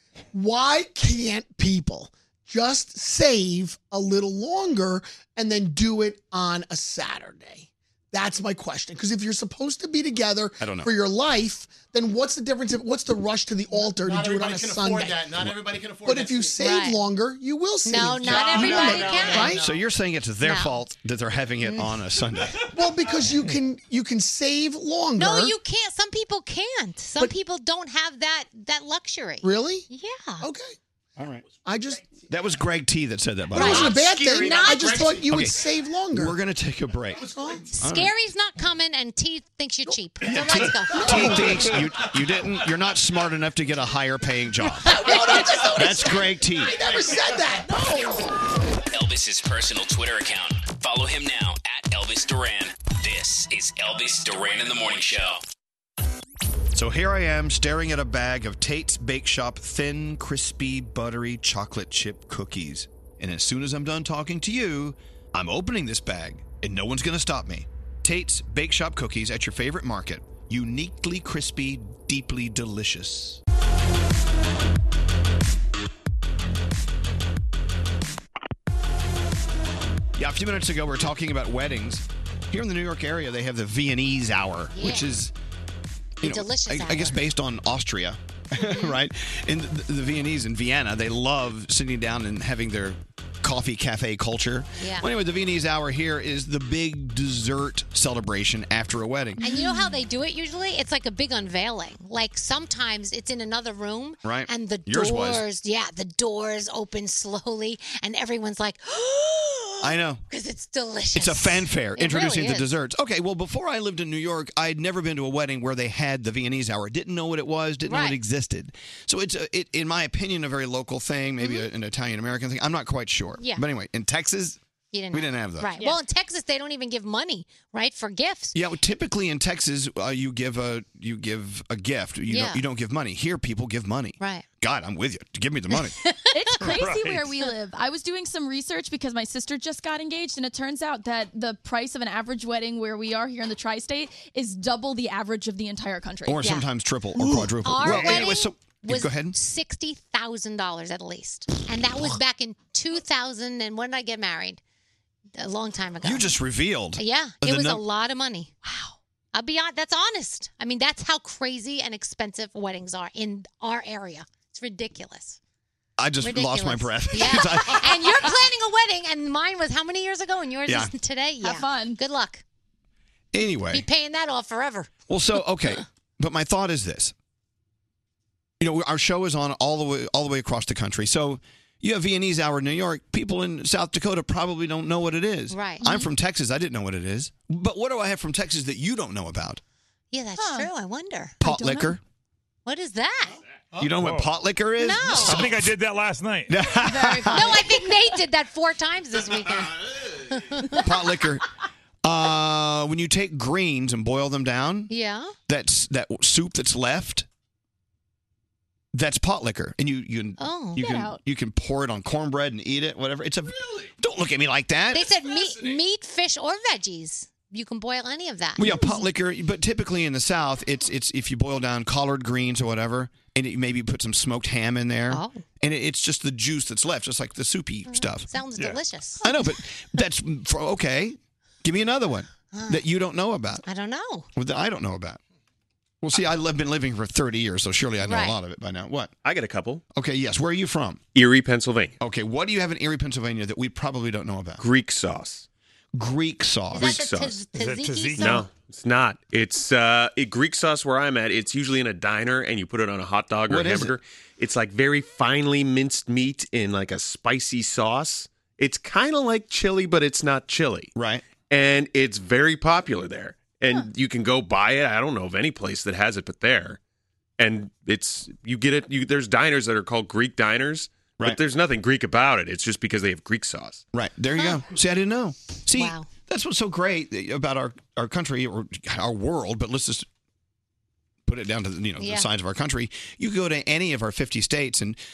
Why can't people just save a little longer and then do it on a Saturday? That's my question. Because if you're supposed to be together I don't know. for your life, then what's the difference? If, what's the rush to the altar Not to do it on everybody a can Sunday? afford that. Not everybody can afford But that. if you save Right. longer, you will save. No, that. not You know everybody that, can. Right? So you're saying it's their No. fault that they're having it on a Sunday. Well, because you can you can save longer. No, you can't. Some people can't. Some people don't have that that luxury. Really? Yeah. Okay. All right. I just That was Greg T that said that. By That the wasn't way. a bad Scary, thing. not I just thought you Okay. would save longer. We're gonna take a break. Scary's not coming, and T thinks you're cheap. So let's go. T thinks you you didn't. You're not smart enough to get a higher paying job. That's Greg T. never said that. No. Elvis's personal Twitter account. Follow him now at Elvis Duran. This is Elvis Duran in the Morning Show. So here I am staring at a bag of Tate's Bake Shop thin, crispy, buttery chocolate chip cookies. And as soon as I'm done talking to you, I'm opening this bag and no one's going to stop me. Tate's Bake Shop cookies at your favorite market. Uniquely crispy, deeply delicious. Yeah, a few minutes ago we were talking about weddings. Here in the New York area, they have the Viennese hour, which Yeah. is The delicious I, I hour. guess Mm-hmm. based on Austria, right? And the, the Viennese in Vienna, they love sitting down and having their coffee cafe culture. Yeah. Well, anyway, the Viennese hour here is the big dessert celebration after a wedding. And you know how they do it usually? It's like a big unveiling. Like sometimes it's in another room, Right. And the Yours doors, was. yeah, the doors open slowly, and everyone's like, "Oh, I know. because it's delicious. It's a fanfare It introducing really the is. desserts. Okay, well, before I lived in New York, I'd never been to a wedding where they had the Viennese hour. Didn't know what it was. Didn't know Right. it existed. So it's, a, it, in my opinion, a very local thing. Maybe a- an Italian American thing. I'm not quite sure. Mm-hmm. Yeah. But anyway, in Texas, You didn't we didn't have those. Right. Well, in Texas, they don't even give money, right, for gifts. Yeah, well, typically in Texas, uh, you give a you give a gift. You Yeah. don't, you don't give money. Here, people give money. Right. God, I'm with you. Give me the money. It's crazy Right. where we live. I was doing some research because my sister just got engaged, and it turns out that the price of an average wedding where we are here in the tri state is double the average of the entire country. or sometimes triple or quadruple. Our well, anyway, wedding so was go ahead. sixty thousand dollars at least, and that was back in two thousand. And when did I get married? A long time ago. You just revealed. Uh, Yeah, the it was a num- lot of money. Wow. I'll be honest. That's honest. I mean, that's how crazy and expensive weddings are in our area. It's ridiculous. I just lost my ridiculous. breath. Yeah. and you're planning a wedding, and mine was how many years ago, and yours Yeah. is today. Yeah. Have fun. Good luck. anyway, Be paying that off forever. Well, so okay, but my thought is this: you know, our show is on all the way all the way across the country. So you have Viennese hour in New York. People in South Dakota probably don't know what it is. Right. I'm Mhm. from Texas. I didn't know what it is. But what do I have from Texas that you don't know about? Yeah, that's true. I wonder. Pot liquor. What is that? You know what pot liquor is? No. I think I did that last night. no, I think Nate did that four times this weekend. pot liquor. Uh, when you take greens and boil them down, Yeah. that's that soup that's left. That's pot liquor, and you you can Oh. you Get can out. you can pour it on cornbread and eat it. Whatever. It's a don't look at me like that. They said meat, meat, fish, or veggies. You can boil any of that. Well, yeah, pot liquor, but typically in the South, it's it's if you boil down collard greens or whatever, and you maybe put some smoked ham in there, Oh. Mm-hmm. and it, it's just the juice that's left, just like the soupy stuff. Sounds delicious. I know, but that's for, okay. Give me another one Huh. that you don't know about, I don't know. or that I don't know about. Well, see, I've been living for thirty years, so surely I know Right. a lot of it by now. What? I got a couple. Okay, yes. Where are you from? Erie, Pennsylvania. Okay, what do you have in Erie, Pennsylvania that we probably don't know about? Greek sauce. Greek sauce. Greek sauce. tzatziki No, it's not. It's uh, it, Greek sauce where I'm at. It's usually in a diner, and you put it on a hot dog or What a is it? hamburger. It's like very finely minced meat in like a spicy sauce. It's kind of like chili, but it's not chili. Right. And it's very popular there, and you can go buy it. I don't know of any place that has it, but there. And it's you get it. You, there's diners that are called Greek diners, Right. but there's nothing Greek about it. It's just because they have Greek sauce. Right. There you go. See, I didn't know. See, that's what's so great about our, our country or our world, but let's just put it down to the, you know, Yeah. the size of our country. You can go to any of our 50 states and